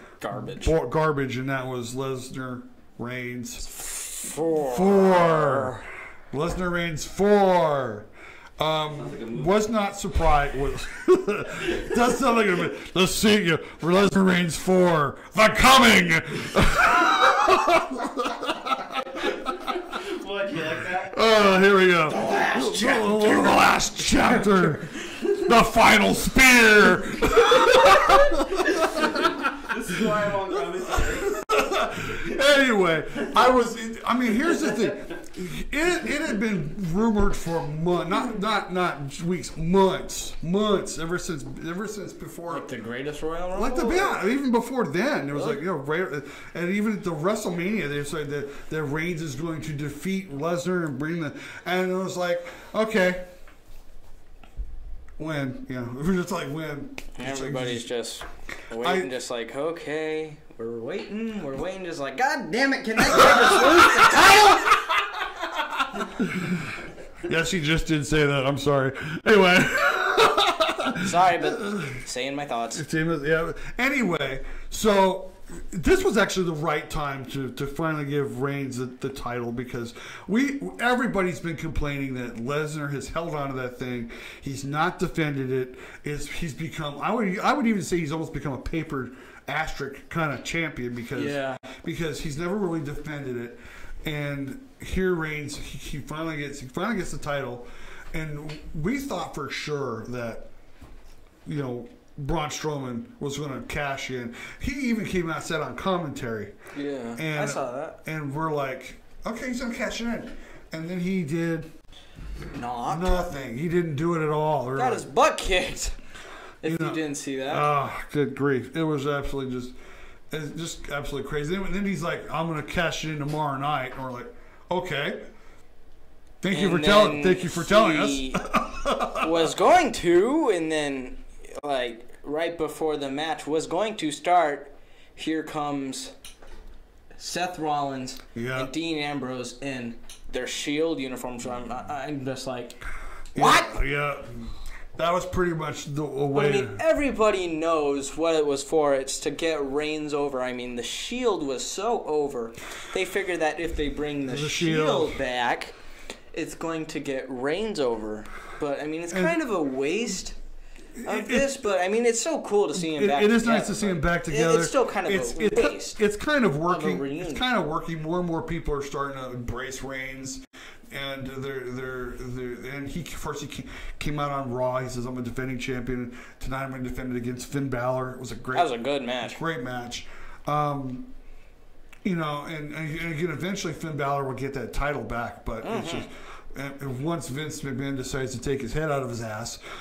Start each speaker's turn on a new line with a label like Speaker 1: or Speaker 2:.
Speaker 1: garbage.
Speaker 2: bo- garbage, and that was Lesnar Reigns
Speaker 1: Four.
Speaker 2: four. Lesnar Reigns four. Um, was not surprised. Was does sound like a Let's see you. Lesnar Reigns four. The coming.
Speaker 3: What? You like that?
Speaker 2: Oh, here we go. The last chapter. The last chapter. the final spear.
Speaker 3: This is why I'm on commentary.
Speaker 2: anyway, I was. I mean, here's the thing. It, it had been rumored for months, not not not weeks, months, months. Ever since ever since before.
Speaker 1: The greatest Royal Rumble.
Speaker 2: Like the yeah, even before then, it was like you know, Ray- and even at the WrestleMania, they said that that Reigns is going to defeat Lesnar and bring the, and it was like okay, when you know, it was just like when like,
Speaker 1: Everybody's just waiting,
Speaker 2: I-
Speaker 1: just like, okay, we're waiting, we're waiting, just like, God damn it, can guy just lose the title?
Speaker 2: yes, he just did say that. I'm sorry. Anyway.
Speaker 1: Sorry, but saying my thoughts.
Speaker 2: Yeah. Anyway, so this was actually the right time to, to finally give Reigns the, the title because we everybody's been complaining that Lesnar has held on to that thing. He's not defended it. It's, he's become I would I would even say he's almost become a paper asterisk kind of champion because
Speaker 1: Yeah.
Speaker 2: because he's never really defended it. And here Reigns he, he finally gets he finally gets the title, and we thought for sure that you know, Braun Strowman was going to cash in. He even came out and said on commentary.
Speaker 1: Yeah,
Speaker 2: And,
Speaker 1: I saw that.
Speaker 2: And we're like, okay, he's going to cash in. And then he did
Speaker 1: Not.
Speaker 2: nothing. He didn't do it at all.
Speaker 1: Got
Speaker 2: like,
Speaker 1: his butt kicked. If you,
Speaker 2: know,
Speaker 1: didn't see that.
Speaker 2: Oh, good grief. It was absolutely just, it's just absolutely crazy. And then he's like, I'm going to cash it in tomorrow night. And we're like, okay. Thank you
Speaker 1: And
Speaker 2: for telling. Thank you for telling us.
Speaker 1: was going to, and then like right before the match was going to start, here comes Seth Rollins
Speaker 2: Yeah.
Speaker 1: and Dean Ambrose in their Shield uniforms. So I'm, I'm just like, what?
Speaker 2: Yeah. That was pretty much the a
Speaker 1: But
Speaker 2: way.
Speaker 1: I mean, everybody knows what it was for. It's to get Reigns over. I mean, the Shield was so over. They figured that if they bring the,
Speaker 2: The
Speaker 1: Shield.
Speaker 2: Shield.
Speaker 1: back, it's going to get Reigns over. But I mean, it's
Speaker 2: And-
Speaker 1: kind of a waste of this. But I mean, it's so cool to see him
Speaker 2: It-
Speaker 1: back.
Speaker 2: it is
Speaker 1: together,
Speaker 2: nice to see him back
Speaker 1: it-
Speaker 2: together.
Speaker 1: It's still kind of
Speaker 2: it's,
Speaker 1: a
Speaker 2: it's,
Speaker 1: waste.
Speaker 2: It's kind of working.
Speaker 1: reunion.
Speaker 2: it's kind of working. More and more people are starting to embrace Reigns, and they're they're, they're and he first he came out on Raw. He says, "I'm a defending champion tonight. I'm going to defend it against Finn Balor." It was a great
Speaker 1: that was a good match.
Speaker 2: great match. Um, you know, and, and again, eventually Finn Balor will get that title back, but
Speaker 1: Mm-hmm.
Speaker 2: just. Once Vince McMahon decides to take his head out of his ass,